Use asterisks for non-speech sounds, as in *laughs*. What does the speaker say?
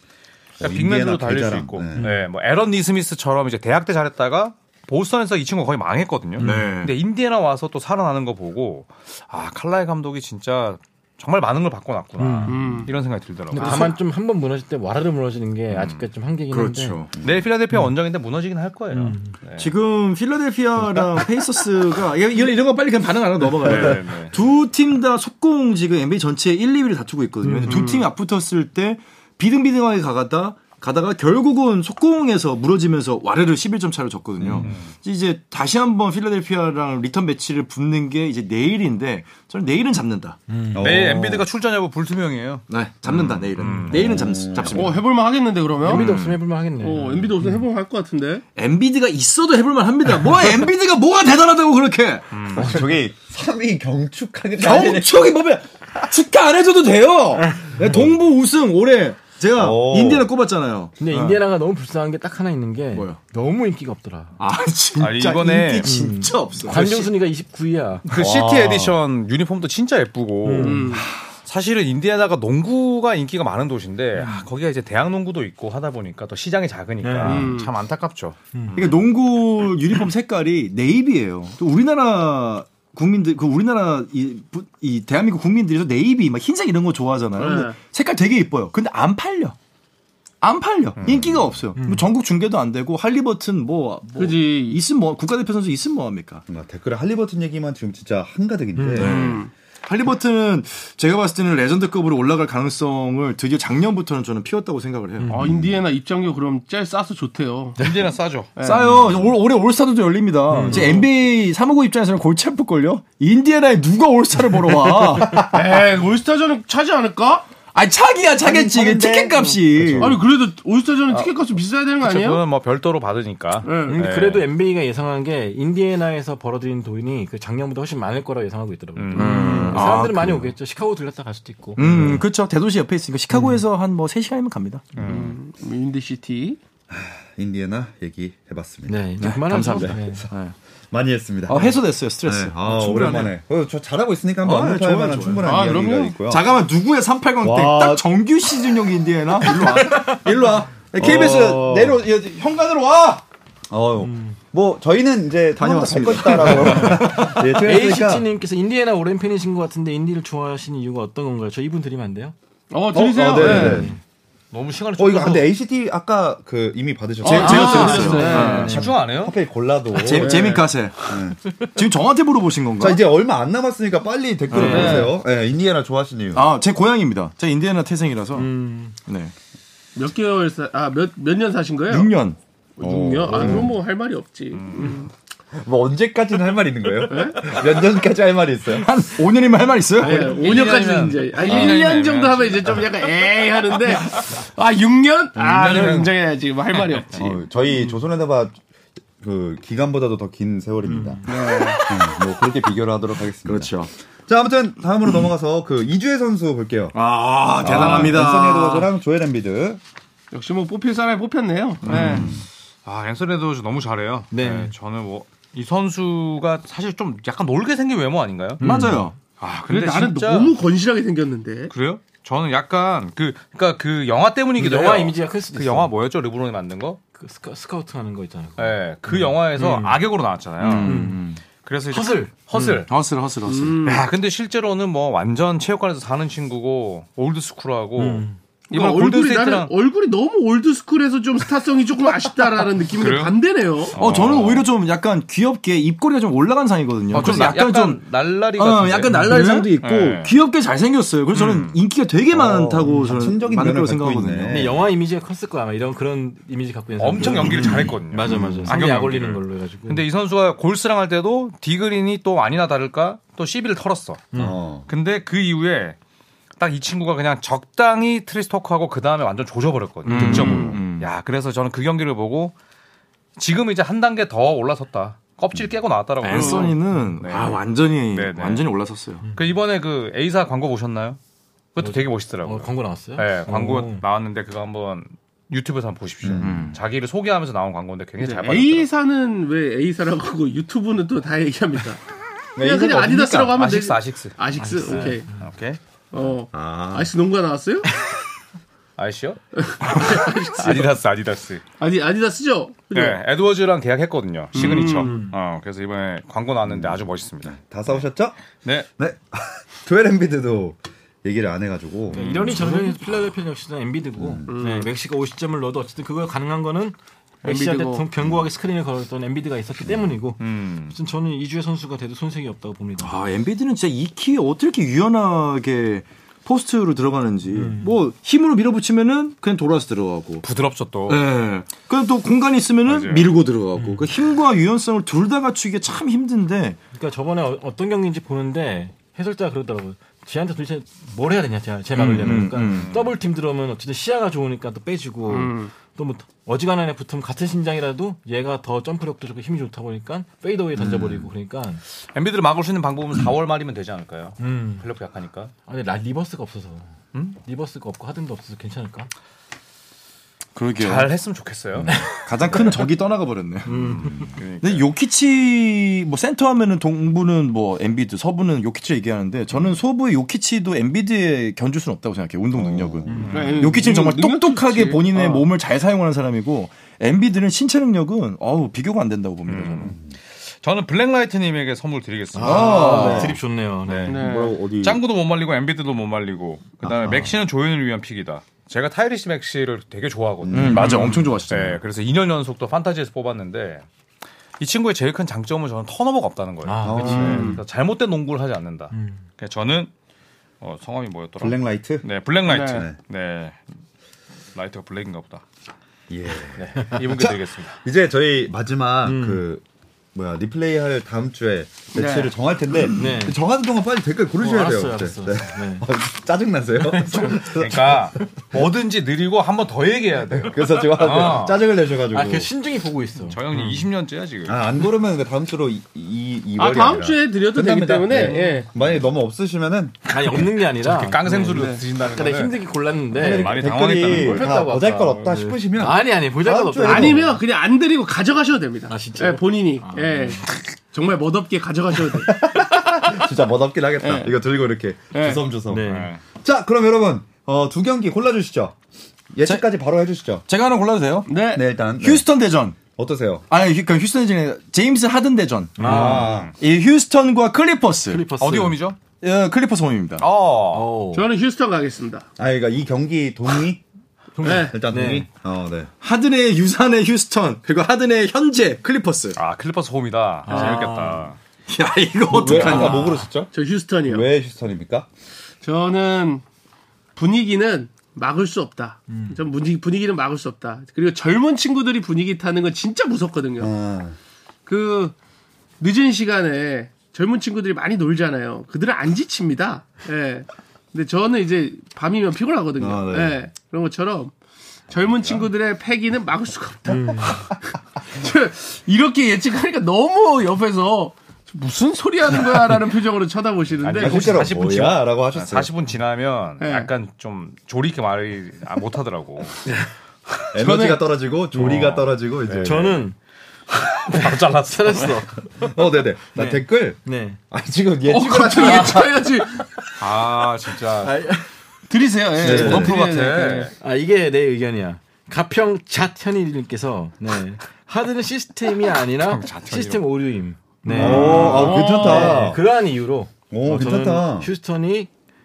그러니까 어, 인디애나 빅맨으로 달릴 수 대자랑. 있고, 네. 네. 뭐 에런 니스미스처럼 이제 대학 때 잘했다가 보스턴에서 이 친구 거의 망했거든요. 근데 인디애나 와서 또 살아나는 거 보고 아 칼라이 감독이 진짜 정말 많은 걸 바꿔놨구나 음. 이런 생각이 근데 아, 들더라고요. 다만 좀 한 번 무너질 때 와르르 무너지는 게 아직까지 좀 한계긴 한데 음. 그렇죠. 내일 필라델피아 원정인데 무너지긴 할 거예요. 네. 지금 필라델피아랑 *laughs* 페이서스가 이거- 이런, 이런 거 빨리 그냥 반응 안 하고 넘어가요. 네, 네. 두 팀 다 속공 지금 NBA 전체 1, 2위를 다투고 있거든요. 음. 근데 두 팀이 앞붙었을 때 비등비등하게 가가다 가다가 결국은 속공에서 무너지면서 와르르 11점 차로 졌거든요. 음. 이제 다시 한번 필라델피아랑 리턴 매치를 붙는 게 이제 내일인데 저는 내일은 잡는다. 어. 내일 엔비드가 출전 여부 불투명이에요. 네, 잡는다 내일은. 내일은 잡, 음. 어, 잡습니다. 해볼만 하겠는데 그러면 엔비도 음. 없으면 해볼만 하겠네요. 어, 엔비도 없으면 해볼만 할 것 같은데 엔비드가 있어도 해볼만 합니다. 뭐 *laughs* 엔비드가 뭐가 대단하다고 그렇게 음. 어, 저게 3위 경축하게 경축이 뭐야? 축하 안 해줘도 돼요. 음. 네, 동부 우승 올해 제가 오. 인디애나 꼽았잖아요. 근데 인디애나가 너무 불쌍한 게 딱 하나 있는 게 뭐요? 너무 인기가 없더라. 아 진짜 아, 이번에 인기 진짜 없어. 관중 순위가 29위야. 그 시티 에디션 유니폼도 진짜 예쁘고 하, 사실은 인디애나가 농구가 인기가 많은 도시인데 아, 거기가 이제 대학 농구도 있고 하다 보니까 또 시장이 작으니까 참 안타깝죠. 그러니까 농구 유니폼 색깔이 네이비예요. 또 우리나라 국민들 그 우리나라 이, 부- 이 대한민국 국민들이서 네이비 막 흰색 이런 거 좋아하잖아요. 네. 근데 색깔 되게 예뻐요. 근데 안 팔려. 안 팔려. 인기가 없어요. 뭐 전국 중계도 안 되고 할리버튼 뭐, 뭐 그지. 있으면 뭐 국가대표 선수 있으면 뭐 합니까? 댓글에 할리버튼 얘기만 지금 진짜 한가득인데 할리버튼은 제가 봤을 때는 레전드급으로 올라갈 가능성을 드디어 작년부터는 저는 피웠다고 생각을 해요. 아 인디애나 입장료 그럼 짤 싸서 좋대요 인디애나 싸죠. 싸요. 올, 올해 올스타도 좀 열립니다. 이제 NBA 3호구 입장에서는 골치 아플걸요? 인디애나에 누가 올스타를 보러 *laughs* 와? 에이 그 올스타전은 차지 않을까? 아, 차기야, 차겠지. 이게 티켓 값이. 아니 그래도 올스타전은 티켓값이 비싸야 되는 거 그쵸, 아니에요? 그건 뭐 별도로 받으니까. 예. 근데 네. 그래도 NBA가 예상한 게 인디애나에서 벌어들인 돈이 그 작년보다 훨씬 많을 거라고 예상하고 있더라고요. 사람들은 많이 오겠죠. 시카고 들렸다 갈 수도 있고. 아, 음, 그렇죠. 대도시 옆에 있으니까 시카고에서 한 뭐 3시간이면 갑니다. 음. 인디시티 인디애나 얘기해봤습니다. 네, 이제 그만하죠. 감사합니다. 네. 많이 했습니다. 아, 해소됐어요, 스트레스. 네, 아, 오랜만에. 어, 저 잘하고 아, 있으니까 한번 언급할 좋아요, 만한 좋아요. 충분한 아, 이야기가 그럼요. 있고요. *laughs* 잠깐만, 누구의 380 때 와. 딱 정규 시즌용 인디애나? *laughs* 일로 와. 일로 와. KBS 어. 내려, 현관으로 와! 어유. 뭐 저희는 이제 다녀왔습니다. 다녔다라고. 예, 그러니까 ACT님께서 인디애나 오랜 팬이신 것 같은데 인디를 좋아하시는 이유가 어떤 건가요? 저 이분 드리면 안 돼요? 어 들리세요? 어, 네, 네. 너무 시간을 어 이거 쫓겨서 근데 ACT 아까 그 이미 받으셨죠? 제- 제가 들었어요. 집중 안 해요? 네. 하필 골라도. 네. 재, 재민카세. 지금 저한테 물어보신 건가? 자 이제 얼마 안 남았으니까 빨리 댓글을 보세요. 예, 인디애나 좋아하시는 이유. 아, 제 고향입니다. 제가 인디애나 태생이라서. 네. 몇 개월 아몇 몇 년 사신 거예요? 6년. 육년 아, 그럼 뭐 할 말이 없지. 음. 뭐 언제까지는 할 말이 있는 거예요? 몇 년까지 할 말이 있어요? 한 5년이면 할 말 있어요? 네, 5년까지는 년이면- 이제 아, 아, 년이면 1년 정도 하면 이제 좀 약간 에이 하는데 아 6년? 아, 그럼 인정해야지. 뭐 할 말이 없지. 음. 어, 저희 조선에다가 그 기간보다도 더 긴 세월입니다. 음, 뭐 그렇게 비교를 하도록 하겠습니다. 그렇죠. 자 아무튼 다음으로 넘어가서 그 이주혜 선수 볼게요. 아, 대단합니다. 앤서니 에드워드랑 조엘 엠비드. 역시 뭐 뽑힐 사람이 뽑혔네요. 네. 아 앤서니도 너무 잘해요. 네. 저는 뭐. 이 선수가 사실 좀 약간 놀게 생긴 외모 아닌가요? 음. 맞아요. 아, 근데, 근데 나는 진짜 너무 건실하게 생겼는데. 그래요? 저는 약간 그 그러니까 그 영화 때문이기도 영화 해요. 이미지가 클 수도 그 있어. 영화 뭐였죠? 르브론이 만든 거? 그 스카, 스카우트 하는 거 네. 있잖아요. 예. 그 영화에서 악역으로 나왔잖아요. 음. 그래서 이제 허슬. 허슬. 음. 허슬 허슬 허슬. 음. 야, 근데 실제로는 뭐 완전 체육관에서 사는 친구고 올드 스쿨하고 이번 그러니까 골든 얼굴이 스테이트랑 나는 얼굴이 너무 올드스쿨해서 좀 스타성이 조금 아쉽다라는 느낌인데 그래요? 반대네요. 어, 저는 오히려 좀 약간 귀엽게 입꼬리가 좀 올라간 상이거든요. 어, 좀 그래서 약간, 좀 날라리 같은 어, 약간 날라리 상도 있고 네. 귀엽게 잘생겼어요. 그래서 저는 인기가 되게 많다고 저는 다층적인 많을 거라고 면을 갖고 생각하거든요. 있네. 근데 영화 이미지가 컸을 거야. 아마 이런 그런 이미지 갖고 있는 엄청 사람들은. 연기를 잘했거든요. 음. 맞아 맞아. 상대 약 올리는 걸로 해가지고. 근데 이 선수가 골스랑 할 때도 디그린이 또 아니나 다를까 또 시비를 털었어. 어. 근데 그 이후에 딱 이 친구가 그냥 적당히 트리스토크하고 그 다음에 완전 조져버렸거든요. 득점으로. 야, 그래서 저는 그 경기를 보고 지금 이제 한 단계 더 올라섰다. 껍질 깨고 음. 나왔다라고. 어, 앤서니는 그 네. 아 완전히 네, 네. 완전히 올라섰어요. 음, 그 이번에 그 에이사 광고 보셨나요? 그것도 되게 멋있더라고요. 어, 광고 나왔어요? 네, 광고 오. 나왔는데 그거 한번 유튜브에서 한번 보십시오. 음. 자기를 소개하면서 나온 광고인데 굉장히 잘 봤어요. A사는 왜 A사라고 하고 *laughs* 유튜브는 또 다 얘기합니다. 네, 그냥 A사가 그냥 아디다스라고 하면 아식스, 되지. 아식스. 아식스, 오케이. 오케이. 어. 아. 아. 식스 농구가 나왔어요? 아시요? *laughs* 아디다스, 아디다스. 아니 아디다스죠. 그죠? 네, 에드워즈랑 계약했거든요. 시그니처. 어, 그래서 이번에 광고 나왔는데 아주 멋있습니다. 다 싸우셨죠? 네. 네. 조엘 엠비드도 얘기를 안 해가지고. 네, 이러니 저러니 필라델피아 역시나 엠비드고 음. 음. 네, 멕시가 50점을 넣어도 어쨌든 그걸 가능한 거는 멕시한테 엠비드고. 좀 견고하게 스크린을 걸었던 엠비드가 있었기 때문이고 음. 아무튼 저는 이주의 선수가 돼도 손색이 없다고 봅니다. 아 엔비드는 진짜 이 키에 어떻게 이렇게 유연하게 포스트로 들어가는지 뭐 힘으로 밀어붙이면은 그냥 돌아서 들어가고 부드럽죠, 또. 예. 그럼 또 공간이 있으면은 맞아요. 밀고 들어가고 그 힘과 유연성을 둘 다 갖추기가 참 힘든데 그러니까 저번에 어, 떤 경기인지 보는데 해설자가 그러더라고요. 쟤한테 도대체 뭘 해야 되냐, 쟤, 쟤 막으려면. 그러니까 더블 팀 들어오면 어쨌든 시야가 좋으니까 또 빼주고 또 뭐 어지간한 애 붙으면 같은 신장이라도 얘가 더 점프력도 좋고 힘이 좋다 보니까 페이더웨이 던져버리고 그러니까 엔비드를 막을 수 있는 방법은 4월 말이면 되지 않을까요? 음. 블록 약하니까. 아니 라 리버스가 없어서 리버스가 없고 하든도 없어서 괜찮을까? 그러게요. 잘 했으면 좋겠어요. 가장 큰 적이 떠나가 버렸네. 근데 요키치 뭐 센터 하면은 동부는 뭐 엔비드, 서부는 요키치 얘기하는데 저는 서부의 요키치도 엔비드에 견줄 수는 없다고 생각해요. 운동 능력은. 음. 그러니까 요키치는 정말 능력도 똑똑하게 좋지. 본인의 어. 몸을 잘 사용하는 사람이고 엔비드는 신체 능력은 어우 비교가 안 된다고 봅니다. 저는. 저는 블랙라이트님에게 선물 드리겠습니다. 아, 드립 좋네요. 네. 네. 네. 어디? 짱구도 못 말리고 엠비드도 못 말리고 그다음에 맥시는 조연을 위한 픽이다. 제가 타이리시 맥시를 되게 좋아하거든요. 음, 맞아, 엄청 좋아하시잖아요. 네, 그래서 2년 연속 또 판타지에서 뽑았는데 이 친구의 제일 큰 장점은 저는 턴오버가 없다는 거예요. 네, 아, 그치. 그래서 잘못된 농구를 하지 않는다. 그래서 저는 어, 성함이 뭐였더라? 블랙라이트? 네, 블랙라이트. 네. 네. 라이트가 블랙인가 보다. 네, 예. 이분께 드리겠습니다. 이제 저희 마지막 음. 그 뭐야 리플레이 할 다음 주에 매치를 정할 텐데 네. 정하는 동안 빨리 댓글 고르셔야 어, 돼요. 알았어요, 이제. 알았어요. 네. 네. *laughs* 짜증 *laughs* 나세요? 그러니까 뭐든지 느리고 한 번 더 얘기해야 돼요. 그래서 지금 아. 짜증을 내셔가지고 아, 그 신중히 보고 있어. 저 형님 20년째야 지금. 아, 안 고르면 그 다음 주로 이, 이, 이 아 다음 주에 드려도 되기 때문에 네. 예. 만약에 너무 없으시면은 아니 없는 게 네. 아니라 깡생수를 드신다는 그러니까 내가 거는 힘들게 골랐는데 많이 당황했다는 댓글이 거예요. 다 뽑혔다고 보잘 것 아까. 네. 없다 싶으시면 아니 아니 보자가 다음 없다. 주에 아니면 그냥 안 드리고 가져가셔도 됩니다. 아, 진짜요? 예, 본인이 예. 정말 멋없게 가져가셔도 *laughs* 돼요. 진짜 멋없긴 하겠다. 네. 이거 들고 이렇게 예. 주섬주섬. 네. 자, 그럼 여러분 어, 두 경기 골라주시죠. 예측까지 바로 해주시죠. 제가 하나 골라도 돼요? 네. 네, 일단 네. 휴스턴 대전. 어떠세요? 아니, 그러니까 휴스턴 대전에 제임스 하든 대전. 아, 이 휴스턴과 클리퍼스. 클리퍼스. 어디 홈이죠? 어, 클리퍼스 홈입니다. 어. 오. 저는 휴스턴 가겠습니다. 아, 그러니까 이 경기 동의 네. 일단 네. 동의. 어, 네. 하든의 유산의 휴스턴 그리고 하든의 현재 클리퍼스. 아 클리퍼스 홈이다. 재밌겠다. 야 아, 이거 왜 어떡하냐. 아까 뭐 그러셨죠? 저 휴스턴이요. 왜 휴스턴입니까? 저는 분위기는 막을 수 없다. 음. 전 분위기, 분위기는 막을 수 없다. 그리고 젊은 친구들이 분위기 타는 건 진짜 무섭거든요. 아, 그 늦은 시간에 젊은 친구들이 많이 놀잖아요. 그들은 안 지칩니다. 예. 근데 저는 이제 밤이면 피곤하거든요. 아, 네. 예. 그런 것처럼 젊은 친구들의 패기는 막을 수가 없다. 음. 저 *laughs* 이렇게 예측하니까 너무 옆에서 무슨 소리 하는 거야라는 표정으로 쳐다보시는데 아니, 혹시 실제로 40분 뭐야? 지나- 라고 하셨어요. 40분 지나면 네. 약간 좀 조리 있게 말을 아, 못 하더라고. 에너지가 떨어지고 조리가 떨어지고 이제. 네. 저는 네. *laughs* 바로 잘랐어. 잘했어. *laughs* 어, 네, 네. 나 댓글. 네. 아, 지금 어 예측을 갑자기 쳐야지. 아 진짜 드리세요. 예. 네. 진짜 예, 프로 드려야 같아. 되니까, 예. 아 이게 내 의견이야. 가평 잣현일님께서 네. 하드는 시스템이 아니라 시스템 오류임. 네. 오, 아, 괜찮다. 네, 그러한 이유로 오, 어, 저는 괜찮다. 휴스턴이